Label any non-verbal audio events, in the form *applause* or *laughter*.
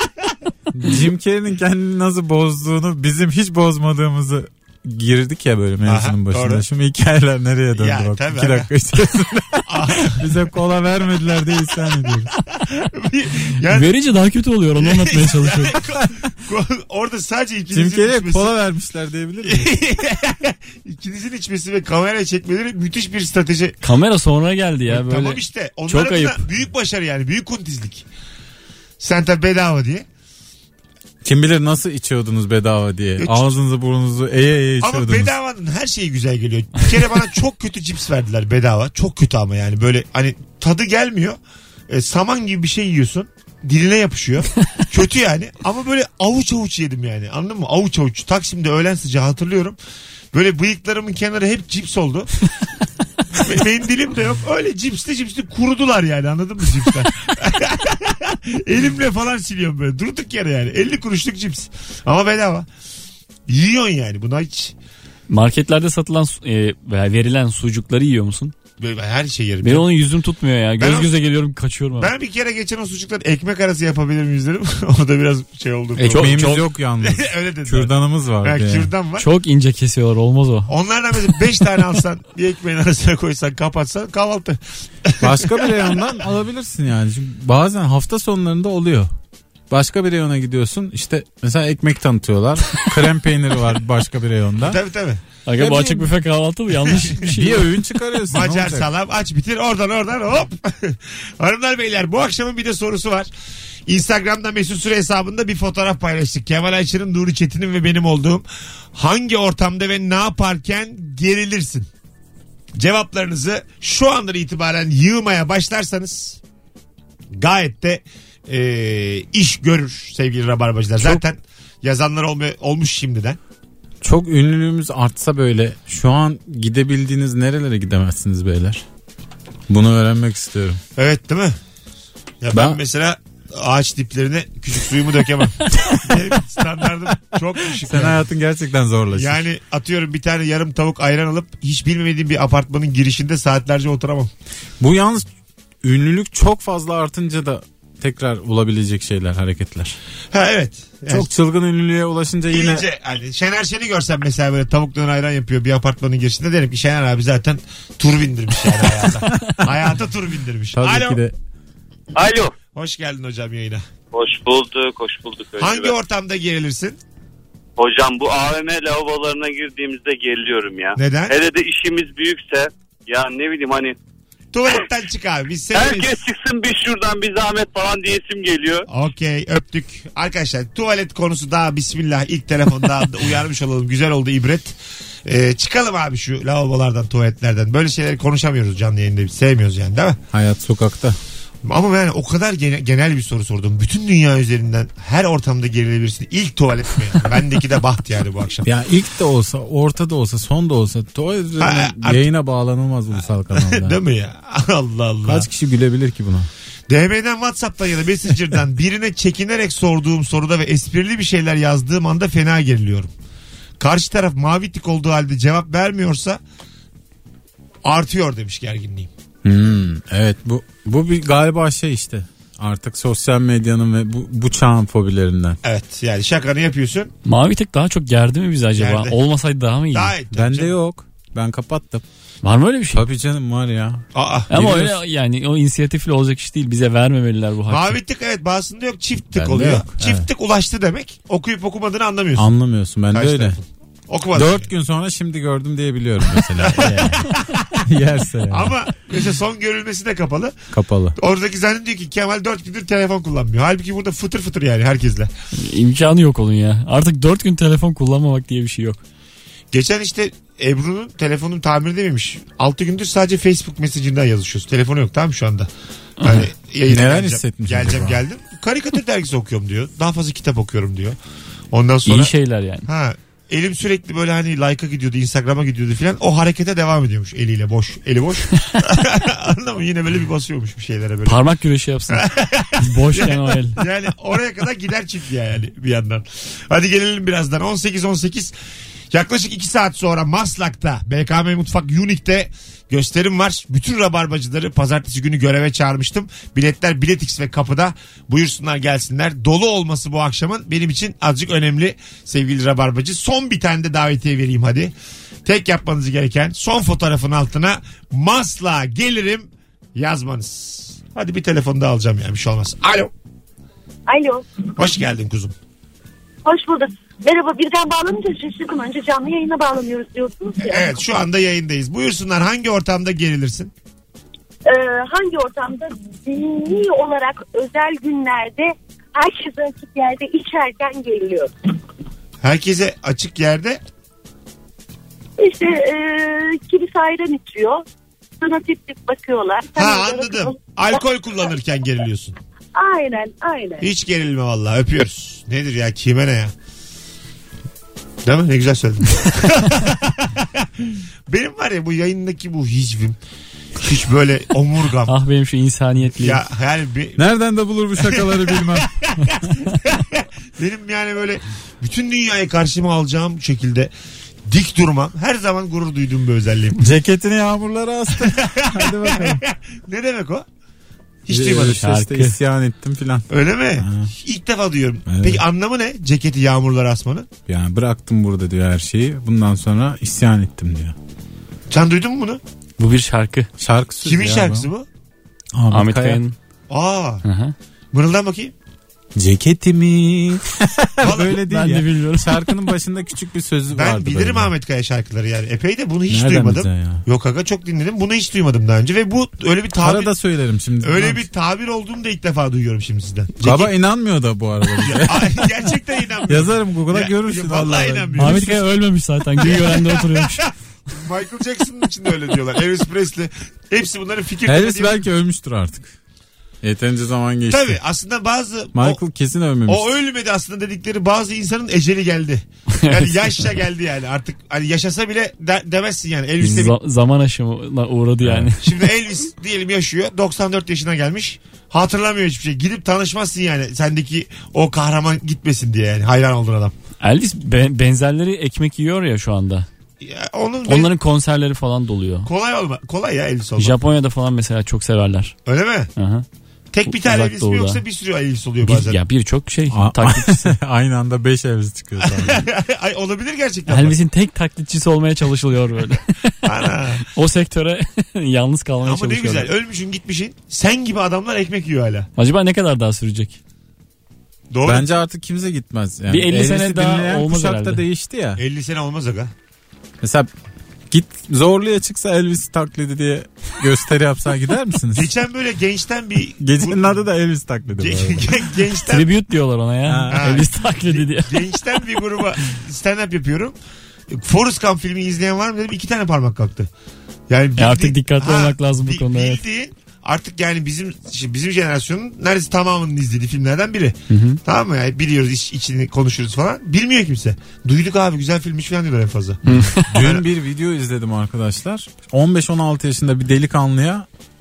Jim Carrey'nin kendini nasıl bozduğunu bizim hiç bozmadığımızı girdik ya böyle Aha, mevzunun başında. doğru. Şimdi hikayeler nereye döndü Ya, bak. tabii, İki aha. *laughs* dakika içerisinde. Bize kola vermediler diye isyan ediyoruz. *laughs* yani Verince daha kötü oluyor. Onu anlatmaya çalışıyorum. *laughs* ko- orada sadece ikinizin Jim Carrey'e içmesi, kola vermişler diyebilir miyim? *laughs* ikinizin içmesi ve kameraya çekmeleri müthiş bir strateji. Kamera sonra geldi ya böyle. E, Tamam işte. Onlar Çok adına ayıp. büyük başarı yani. Büyük kuntizlik. Sen tabi bedava diye. Kim bilir nasıl içiyordunuz bedava diye. Üç. Ağzınızı burnunuzu eye eye Ama içiyordunuz. bedavanın her şeyi güzel geliyor. Bir kere bana çok kötü cips verdiler bedava. Çok kötü ama yani böyle hani tadı gelmiyor. E, saman gibi bir şey yiyorsun. Diline yapışıyor. kötü yani. Ama böyle avuç avuç yedim yani. Anladın mı? Avuç avuç. Taksim'de öğlen sıcağı hatırlıyorum. Böyle bıyıklarımın kenarı hep cips oldu. Ve Mendilim de yok. Öyle cipsli cipsli kurudular yani anladın mı cipsler? *laughs* Elimle falan siliyorum böyle. Durduk yere yani. 50 kuruşluk cips. Ama bedava. Yiyorsun yani. Buna hiç Marketlerde satılan su- e, veya verilen sucukları yiyor musun? Böyle ben her şey yerim. Benim Ya. onun yüzüm tutmuyor ya. o- Göz göze geliyorum kaçıyorum. abi. Ben bir kere geçen o sucuktan ekmek arası yapabilir miyiz dedim. *laughs* o da biraz şey oldu. E, çok- Ekmeğimiz *laughs* yok yalnız. Öyle dedi. Kürdanımız var. Ha, diye. kürdan var. Çok ince kesiyorlar olmaz o. Onlardan mesela 5 tane alsan bir ekmeğin arasına koysan kapatsan kahvaltı. *laughs* Başka bir reyondan alabilirsin yani. Çünkü bazen hafta sonlarında oluyor. Başka bir reyona gidiyorsun işte mesela ekmek tanıtıyorlar. Krem peyniri var başka bir reyonda. Tabii tabii. Aga Ya bu bir- açık büfe kahvaltı *laughs* mı? Yanlış *laughs* bir şey. Bir öğün çıkarıyorsun. ne Macar olacak? salam aç bitir oradan oradan hop. *laughs* Hanımlar beyler bu akşamın bir de sorusu var. Instagram'da Mesut Süre hesabında bir fotoğraf paylaştık. Kemal Ayçır'ın, Nuri Çetin'in ve benim olduğum hangi ortamda ve ne yaparken gerilirsin? Cevaplarınızı şu andan itibaren yığmaya başlarsanız gayet de e, iş görür sevgili rabarbacılar. Zaten yazanlar olma- olmuş şimdiden. Çok ünlülüğümüz artsa böyle şu an gidebildiğiniz nerelere gidemezsiniz beyler? Bunu öğrenmek istiyorum. Evet değil mi? Ya ben, Ben- mesela ağaç diplerine küçük suyumu *laughs* dökemem. Benim Standartım çok düşük. Sen yani. hayatın gerçekten zorlaşır. Yani atıyorum bir tane yarım tavuk ayran alıp hiç bilmediğim bir apartmanın girişinde saatlerce oturamam. Bu yalnız ünlülük çok fazla artınca da tekrar olabilecek şeyler hareketler. Ha evet. Yani Çok çılgın ünlülüğe ulaşınca yine iyice hani Şener Şen'i görsem mesela böyle tavuk döner ayran yapıyor bir apartmanın girişinde derim ki Şener abi zaten tur bindirmiş yani hayata. *laughs* hayata tur bindirmiş. tabii Alo. ki de Alo. Hoş geldin hocam yayına. Hoş bulduk, hoş bulduk. Öyle Hangi ben- ortamda gerilirsin? Hocam bu AVM lavabolarına girdiğimizde geriliyorum ya. Neden? Hele de işimiz büyükse ya ne bileyim hani Tuvaletten çık abi. Biz sevemeyiz. herkes çıksın bir şuradan bir zahmet falan diyesim geliyor. Okey öptük. Arkadaşlar tuvalet konusu daha bismillah ilk telefonda *laughs* uyarmış olalım. Güzel oldu ibret. Ee, çıkalım abi şu lavabolardan tuvaletlerden. Böyle şeyleri konuşamıyoruz canlı yayında. Sevmiyoruz yani değil mi? hayat sokakta. Ama yani o kadar gene- genel bir soru sordum. Bütün dünya üzerinden her ortamda gerilebilirsin. İlk tuvalet *laughs* mi? yani? Bendeki de baht yani bu akşam. Ya ilk de olsa, orta da olsa, son da olsa tuvalet üzerine Ha, artık- yayına bağlanılmaz ulusal *laughs* kanalda. Değil mi ya? Allah Allah. Kaç kişi gülebilir ki buna? DM'den Whatsapp'tan ya da *laughs* Messenger'dan birine çekinerek sorduğum soruda ve esprili bir şeyler yazdığım anda fena geriliyorum. Karşı taraf mavi tik olduğu halde cevap vermiyorsa artıyor demiş gerginliğim. Hmm, evet bu bu bir galiba şey işte. Artık sosyal medyanın ve bu, bu çağın fobilerinden. Evet yani şakanı yapıyorsun. Mavi tek daha çok gerdi mi bizi acaba? Gerdi. Olmasaydı daha mı iyi? Daha iyi. Bende yok. Ben kapattım. Var mı öyle bir şey? Tabii canım var ya. Aa, Ama Biliyorsun. öyle yani o inisiyatifle olacak iş değil. Bize vermemeliler bu hakkı. mavi tik evet bazısında yok çift tık Bende oluyor. yok, Çift evet. tık ulaştı demek okuyup okumadığını anlamıyorsun. Anlamıyorsun ben de Karşı öyle. tarafın. Okumadım. Dört gün sonra şimdi gördüm diye biliyorum *laughs* mesela. *laughs* Yerse yani. Ama mesela son görülmesi de kapalı. kapalı. Oradaki zannediyor ki Kemal 4 gündür telefon kullanmıyor. Halbuki burada fıtır fıtır yani herkesle. İmkanı yok onun ya. Artık 4 gün telefon kullanmamak diye bir şey yok. Geçen işte Ebru'nun telefonum tamir dememiş. 6 gündür sadece Facebook mesajından yazışıyoruz. Telefonu yok tamam mı şu anda? *laughs* Yani yayına Neler geleceğim, hissetmiş Geleceğim acaba? geldim. Karikatür dergisi okuyorum diyor. Daha fazla kitap okuyorum diyor. Ondan sonra şey. İyi şeyler yani. ha, elim sürekli böyle hani like'a gidiyordu, Instagram'a gidiyordu filan. O harekete devam ediyormuş eliyle boş. Eli *laughs* boş. *laughs* Anladın mı? Yine böyle bir basıyormuş bir şeylere böyle. Parmak *laughs* güreşi yapsın. Boşken o el. Yani oraya kadar gider çünkü yani bir yandan. Hadi gelelim birazdan. 18-18 yaklaşık 2 saat sonra Maslak'ta BKM Mutfak Unique'de gösterim var. Bütün rabarbacıları pazartesi günü göreve çağırmıştım. Biletler Biletix ve kapıda buyursunlar gelsinler. Dolu olması bu akşamın benim için azıcık önemli sevgili rabarbacı. Son bir tane de davetiye vereyim hadi. Tek yapmanız gereken son fotoğrafın altına Maslak'a gelirim yazmanız. Hadi bir telefon daha alacağım ya bir şey olmaz. Alo. Alo. Hoş geldin kuzum. Hoş bulduk. Merhaba birden bağlanınca şaşırdım. Önce canlı yayına bağlanıyoruz diyorsunuz ya. Evet şu anda yayındayız. Buyursunlar hangi ortamda gerilirsin? Ee, hangi ortamda dini olarak özel günlerde herkese açık yerde içerken geliyor. Herkese açık yerde İşte ee, kimisi ayran içiyor. Sana tip tip bakıyorlar. Sen ha onlara anladım. kızıl- Alkol kullanırken geriliyorsun. Aynen aynen. Hiç gerilme vallahi öpüyoruz. Nedir ya kime ne ya? Değil mi? Ne güzel söyledin. *laughs* Benim var ya bu yayındaki bu hicvim. Hiç böyle *laughs* omurgam. Ah benim şu insaniyetliğim. ya yani bir- Nereden de bulur bu şakaları bilmem. benim yani böyle bütün dünyayı karşıma alacağım şekilde dik durmam. Her zaman gurur duyduğum bir özelliğim. Ceketini yağmurlara astı. Hadi bakalım. Ne demek o? Hiç Ee, duymadım. İşte, işte Şarkı. isyan ettim filan. Öyle mi? İlk defa duyuyorum. Evet. Peki anlamı ne? Ceketi yağmurlara asmanın. Yani bıraktım burada diyor her şeyi. Bundan sonra isyan ettim diyor. Sen duydun mu bunu? Bu bir şarkı. Şarkısı Kimin ya şarkısı bu? bu. Ahmet, Ahmet Kaya. Kaya'nın. Aa, Hı hı. mırıldan bakayım. Ceketimi. *laughs* Vallahi Böyle değil Ben ya. de bilmiyorum. Şarkının başında küçük bir sözü ben vardı. bilirim böyle. Ahmet Kaya şarkıları yani. Epey de bunu hiç Nereden duymadım. bileceksin ya? Yok aga çok dinledim. Bunu hiç duymadım daha önce ve bu öyle bir tabir Arada söylerim şimdi. öyle bir tabir olduğunu da ilk defa duyuyorum şimdi sizden. Ceket- Baba inanmıyor da bu *laughs* arada. bize. Ay, gerçekten inanmıyorum. Yazarım Google'a Ya- görürsün. ya vallahi inanmıyorum. Ahmet Kaya ölmemiş zaten. Gülgören'de *laughs* oturuyormuş. Michael Jackson'ın için de öyle diyorlar. Elvis Presley. Hepsi bunların fikir. Elvis belki ölmüştür artık. Yeterince zaman geçti. Tabii aslında bazı Michael o- kesin ölmemiş. O ölmedi aslında dedikleri bazı insanın eceli *laughs* geldi. Yani yaşça geldi yani artık hani yaşasa bile de- demezsin yani Elvis'te bir... Za- zaman aşımına uğradı yani. Şimdi Elvis diyelim yaşıyor 94 yaşına gelmiş hatırlamıyor hiçbir şey gidip tanışmazsın yani sendeki o kahraman gitmesin diye yani hayran olduğun adam. Elvis be- benzerleri ekmek yiyor ya şu anda. Ya onun Onların... Onların konserleri falan doluyor. kolay olma kolay ya Elvis olmak. Japonya'da falan mesela çok severler. Öyle mi? Aha. Tek bir tane Uzak Elvis mi Doğu'da. yoksa bir sürü Elvis oluyor Bir, bazen. ya birçok şey Aa. *laughs* taklitçisi. *laughs* Aynı anda 5 Elvis *laughs* çıkıyor. sonra. *laughs* Ay olabilir gerçekten. bak. Elvis'in tek taklitçisi olmaya çalışılıyor böyle. Ana. o sektöre *laughs* yalnız kalmaya *laughs* Ama ne çalışıyorlar. güzel ölmüşün gitmişin sen gibi adamlar ekmek yiyor hala. Acaba ne kadar daha sürecek? Doğru. Bence artık kimse gitmez. Yani Bir 50 sene Elvis'i daha dinleyen olmaz kuşak da herhalde. E- değişti ya. 50 sene olmaz aga. Mesela git zorluya çıksa Elvis taklidi diye gösteri yapsa *laughs* gider misiniz? Geçen böyle gençten bir... *laughs* Gecenin adı da Elvis taklidi. bu arada. Ge- ge- gençten, Tribute diyorlar ona ya. Ha. *laughs* Elvis *laughs* taklidi diye. gençten bir gruba stand-up yapıyorum. Forrest Gump filmi izleyen var mı dedim. iki tane parmak kalktı. Yani bildiğin- artık dikkatli olmak lazım bu bi- konuda, evet. bildiğin artık yani bizim şimdi bizim jenerasyonun neredeyse tamamının izlediği filmlerden biri. Tamam mı? Yani biliyoruz iç, içini konuşuruz falan. Bilmiyor kimse. Duyduk abi güzel filmmiş falan diyorlar en fazla. Dün bir video izledim arkadaşlar. 15-16 yaşında bir delikanlıya